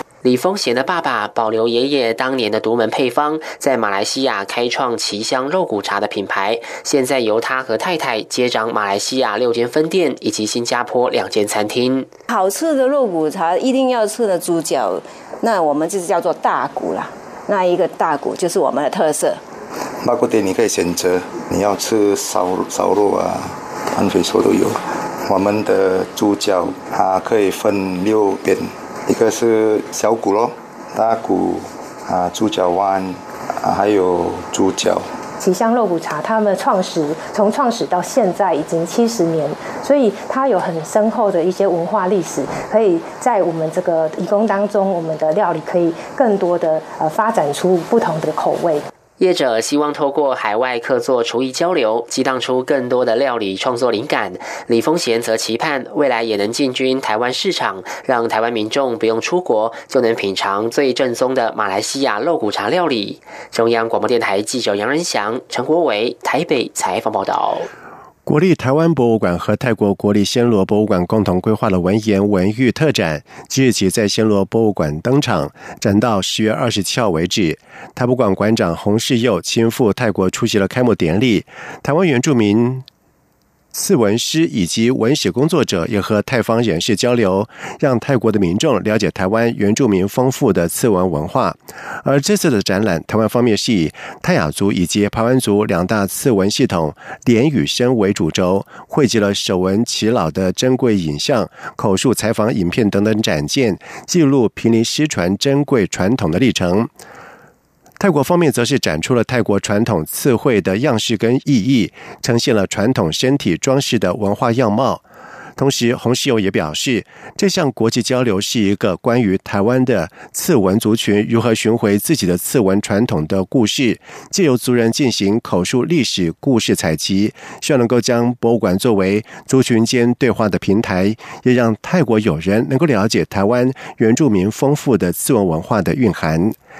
李丰贤的爸爸保留爷爷当年的独门配方，在马来西亚开创奇香肉骨茶的品牌。现在由他和太太接掌马来西亚六间分店以及新加坡两间餐厅。好吃的肉骨茶一定要吃的猪脚，那我们就是叫做大骨啦。那一个大骨就是我们的特色。马骨店你可以选择，你要吃烧烧肉啊，碳水说都有。我们的猪脚它可以分六边。一个是小骨咯，大骨啊，猪脚丸啊，还有猪脚。奇香肉骨茶，他们创始从创始到现在已经七十年，所以它有很深厚的一些文化历史，可以在我们这个义工当中，我们的料理可以更多的呃发展出不同的口味。业者希望透过海外客座厨艺交流，激荡出更多的料理创作灵感。李丰贤则期盼未来也能进军台湾市场，让台湾民众不用出国就能品尝最正宗的马来西亚肉骨茶料理。中央广播电台记者杨仁祥、陈国伟台北采访报道。国立台湾博物馆和泰国国立暹罗博物馆共同规划了文言文玉特展，即日起在暹罗博物馆登场，展到十月二十七号为止。台博馆馆长洪世佑亲赴泰国出席了开幕典礼，台湾原住民。次文师以及文史工作者也和泰方人士交流，让泰国的民众了解台湾原住民丰富的次文文化。而这次的展览，台湾方面是以泰雅族以及排湾族两大次文系统连与声为主轴，汇集了首文耆老的珍贵影像、口述采访影片等等展件，记录濒临失传珍贵传统的历程。泰国方面则是展出了泰国传统刺绘的样式跟意义，呈现了传统身体装饰的文化样貌。同时，洪世友也表示，这项国际交流是一个关于台湾的次文族群如何寻回自己的次文传统的故事，借由族人进行口述历史故事采集，希望能够将博物馆作为族群间对话的平台，也让泰国友人能够了解台湾原住民丰富的次文文化的蕴含。